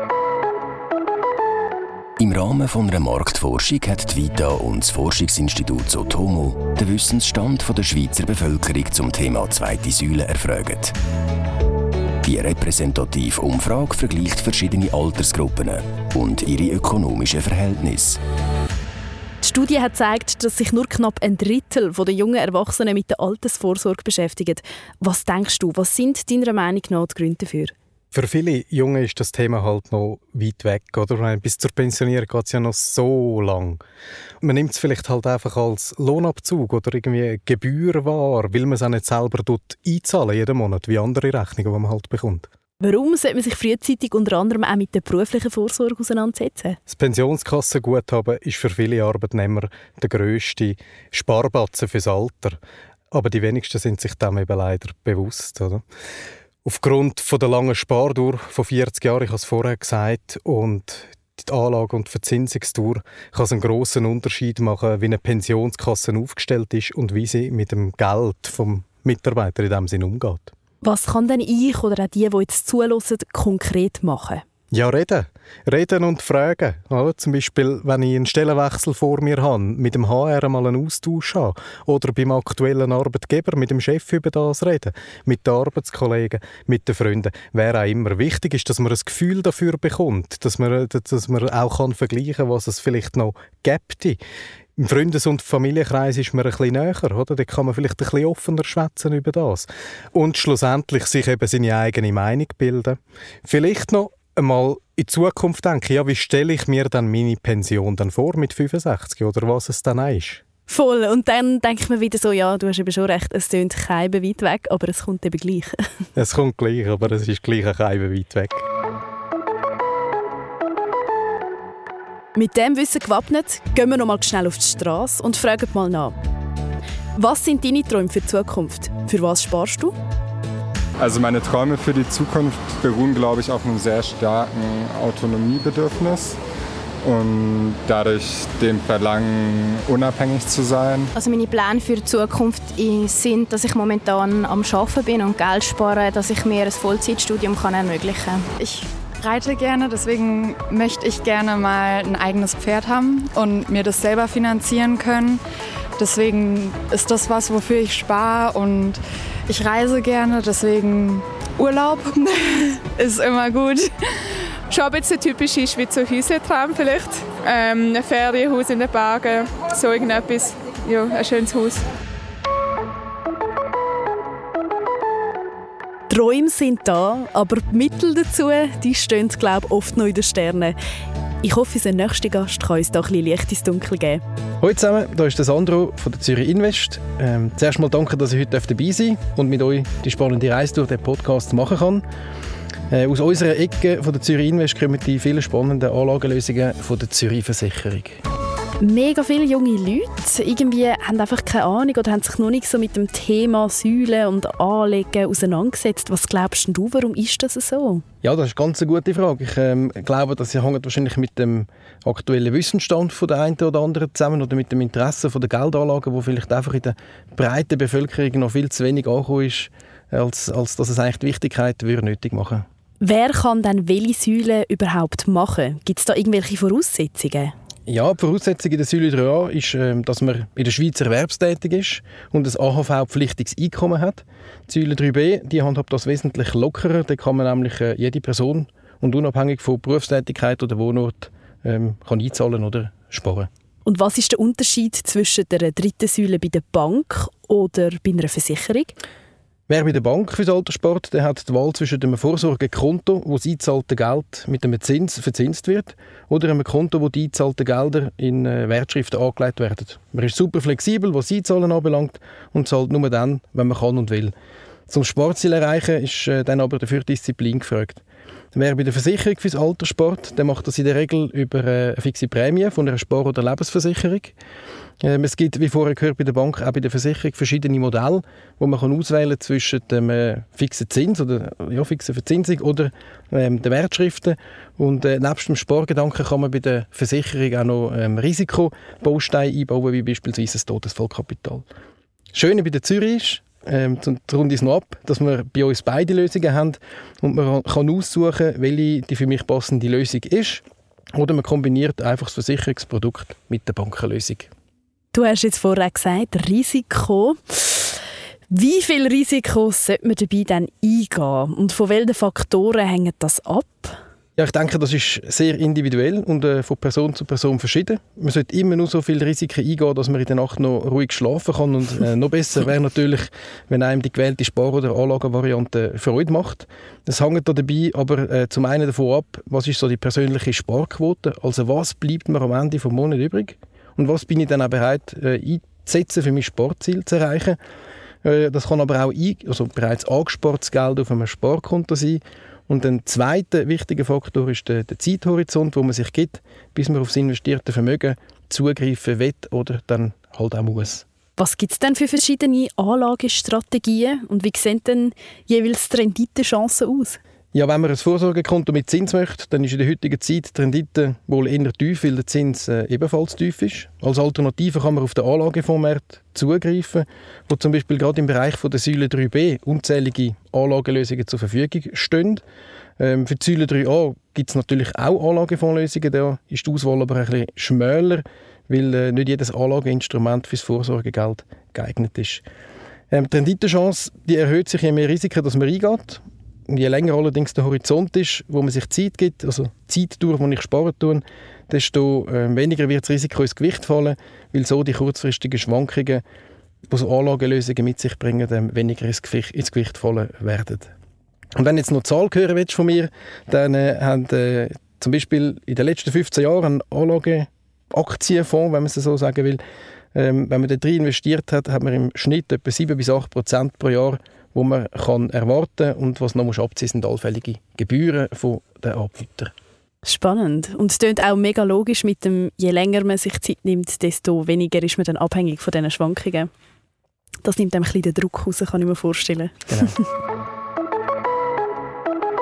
Im Rahmen von einer Marktforschung hat die Vita und das Forschungsinstitut Sotomo den Wissensstand der Schweizer Bevölkerung zum Thema zweite Säule erfragt. Die repräsentative Umfrage vergleicht verschiedene Altersgruppen und ihre ökonomischen Verhältnisse. Die Studie hat gezeigt, dass sich nur knapp ein Drittel der jungen Erwachsenen mit der Altersvorsorge beschäftigen. Was denkst du, was sind deiner Meinung nach die Gründe dafür? Für viele Junge ist das Thema halt noch weit weg, oder? Bis zur Pensionierung geht es ja noch so lang. Man nimmt es vielleicht halt einfach als Lohnabzug oder irgendwie Gebühr wahr, weil man es auch nicht selber einzahlen jeden Monat, wie andere Rechnungen, die man halt bekommt. Warum sollte man sich frühzeitig unter anderem auch mit der beruflichen Vorsorge auseinandersetzen? Das Pensionskassenguthaben ist für viele Arbeitnehmer der grösste Sparbatzen fürs Alter. Aber die wenigsten sind sich dem eben leider bewusst. Oder? Aufgrund von der langen Spardauer von 40 Jahren, ich habe es vorher gesagt, und die Anlage- und Verzinsungsdauer kann es einen grossen Unterschied machen, wie eine Pensionskasse aufgestellt ist und wie sie mit dem Geld vom Mitarbeiter in diesem Sinn umgeht. Was kann denn ich oder auch die, die jetzt zulassen, konkret machen? Ja, reden. Reden und fragen. Oder? Zum Beispiel, wenn ich einen Stellenwechsel vor mir habe, mit dem HR mal einen Austausch habe. Oder beim aktuellen Arbeitgeber mit dem Chef über das reden. Mit den Arbeitskollegen, mit den Freunden. Wer auch immer. Wichtig ist, dass man ein Gefühl dafür bekommt. Dass man, dass man auch kann vergleichen kann, was es vielleicht noch gibt. Im Freundes- und Familienkreis ist man ein bisschen näher, oder? Da kann man vielleicht ein bisschen offener schwätzen über das. Und schlussendlich sich eben seine eigene Meinung bilden. Vielleicht noch einmal in die Zukunft denken, ja, wie stelle ich mir dann meine Pension dann vor mit 65 oder was es dann ist? Voll. Und dann denke ich mir wieder so, ja, du hast eben schon recht, es klingt kein weit weg, aber es kommt eben gleich. es kommt gleich, aber es ist gleich kein weit weg. Mit dem Wissen gewappnet, gehen wir noch mal schnell auf die Straße und fragen mal nach. Was sind deine Träume für die Zukunft? Für was sparst du? Also meine Träume für die Zukunft beruhen, glaube ich, auf einem sehr starken Autonomiebedürfnis und dadurch dem Verlangen, unabhängig zu sein. Also meine Pläne für die Zukunft sind, dass ich momentan am Arbeiten bin und Geld spare, dass ich mir ein Vollzeitstudium kann ermöglichen kann. Ich reite gerne, deswegen möchte ich gerne mal ein eigenes Pferd haben und mir das selber finanzieren können. Deswegen ist das was, wofür ich spare und ich reise gerne, deswegen Urlaub ist immer gut. Schon ein bisschen typisch ist wie zu Häusertraum vielleicht. Ähm, ein Ferienhaus in den Bergen, so irgendetwas. Ja, ein schönes Haus. Träume sind da, aber die Mittel dazu, die stehen glaube oft noch in den Sternen. Ich hoffe, unser nächster Gast kann uns da ein bisschen Licht ins Dunkel geben. Hallo zusammen, hier ist der Sandro von der Zürich Invest. Ähm, zuerst mal danke, dass ich heute dabei sein und mit euch die spannende Reise durch den Podcast machen kann. Äh, aus unserer Ecke von der Zürich Invest kommen die vielen spannenden Anlagelösungen von der Zürich Versicherung mega viele junge Leute irgendwie haben einfach keine Ahnung oder haben sich noch nicht so mit dem Thema Säulen und Anlegen auseinandergesetzt. Was glaubst du, warum ist das so? Ja, das ist eine ganz gute Frage. Ich ähm, glaube, das hängt wahrscheinlich mit dem aktuellen Wissensstand von der einen oder anderen zusammen oder mit dem Interesse von der Geldanlagen, wo vielleicht einfach in der breiten Bevölkerung noch viel zu wenig angekommen ist, als, als dass es eigentlich die Wichtigkeit würde nötig machen Wer kann dann welche Säulen überhaupt machen? Gibt es da irgendwelche Voraussetzungen? Ja, die Voraussetzung in der Säule 3a ist, ähm, dass man in der Schweiz erwerbstätig ist und ein AHV-pflichtiges Einkommen hat. Die Säule 3b die handhabt das wesentlich lockerer. Da kann man nämlich äh, jede Person und unabhängig von Berufstätigkeit oder Wohnort ähm, kann einzahlen oder sparen. Und was ist der Unterschied zwischen der dritten Säule bei der Bank oder bei einer Versicherung? Wer bei der Bank für den Alterssport, der hat die Wahl zwischen einem Vorsorgekonto, wo das eingezahlte Geld mit einem Zins verzinst wird, oder einem Konto, wo die eingezahlten Gelder in äh, Wertschriften angelegt werden. Man ist super flexibel, was Einzahlen anbelangt, und zahlt nur dann, wenn man kann und will. Zum Sportziel erreichen ist äh, dann aber dafür Disziplin gefragt. Wer bei der Versicherung fürs Alterssport, der macht das in der Regel über äh, eine fixe Prämie von einer Spar- oder Lebensversicherung. Ähm, es gibt, wie vorher gehört, bei der Bank auch bei der Versicherung verschiedene Modelle, wo man kann auswählen zwischen dem äh, fixen Zins oder ja, fixen Verzinsung oder ähm, den Wertschriften. Und äh, nebst dem Spargedanken kann man bei der Versicherung auch noch ähm, Risikobausteine einbauen, wie beispielsweise das Todesfallkapital. Das Schöne bei der Zürich ist, ähm, runde es noch ab, dass wir bei uns beide Lösungen haben und man kann aussuchen, welche die für mich passende Lösung ist. Oder man kombiniert einfach das Versicherungsprodukt mit der Bankenlösung. Du hast jetzt vorher gesagt, Risiko. Wie viel Risiko sollte man dabei dann eingehen? Und von welchen Faktoren hängt das ab? Ja, ich denke, das ist sehr individuell und äh, von Person zu Person verschieden. Man sollte immer nur so viele Risiken eingehen, dass man in der Nacht noch ruhig schlafen kann. Und äh, noch besser wäre natürlich, wenn einem die gewählte Spar- oder Anlagenvariante Freude macht. Es hängt da dabei aber äh, zum einen davon ab, was ist so die persönliche Sparquote, also was bleibt mir am Ende vom Monat übrig und was bin ich dann auch bereit äh, einzusetzen, für mein Sportziel zu erreichen. Äh, das kann aber auch ein, also bereits angespartes Geld auf einem Sparkonto sein und ein zweiter wichtiger Faktor ist der, der Zeithorizont, wo man sich gibt, bis man aufs investierte Vermögen zugreifen will oder dann halt auch muss. Was gibt es denn für verschiedene Anlagestrategien und wie sehen denn jeweils die Renditechancen aus? Ja, wenn man ein Vorsorgekonto mit Zins möchte, dann ist in der heutigen Zeit die Rendite wohl eher tief, weil der Zins äh, ebenfalls tief ist. Als Alternative kann man auf den Anlagefondsmarkt zugreifen, wo zum Beispiel gerade im Bereich von der Säule 3b unzählige Anlagelösungen zur Verfügung stehen. Ähm, für die Säule 3a gibt es natürlich auch Anlagefondslösungen, da ist die Auswahl aber ein bisschen schmäler, weil äh, nicht jedes Anlageinstrument fürs Vorsorgegeld geeignet ist. Ähm, die Renditechance die erhöht sich, je mehr Risiken dass man eingeht. Je länger allerdings der Horizont ist, wo man sich Zeit gibt, also Zeit durch, wo ich sparen tue, desto äh, weniger wird das Risiko ins Gewicht fallen, weil so die kurzfristigen Schwankungen, die so Anlagelösungen mit sich bringen, weniger ins Gewicht, fallen werden. Und wenn jetzt noch Zahl hören willst von mir, dann äh, haben äh, zum Beispiel in den letzten 15 Jahren ein Anlageaktienfonds, wenn man es so sagen will, ähm, wenn man da drin investiert hat, hat man im Schnitt etwa 7 bis 8 Prozent pro Jahr wo man kann erwarten und was noch muss abziehen sind allfällige Gebühren von den Anbietern. Spannend. Und es klingt auch mega logisch mit dem, je länger man sich Zeit nimmt, desto weniger ist man dann abhängig von diesen Schwankungen. Das nimmt einem ein bisschen den Druck raus, kann ich mir vorstellen. Genau.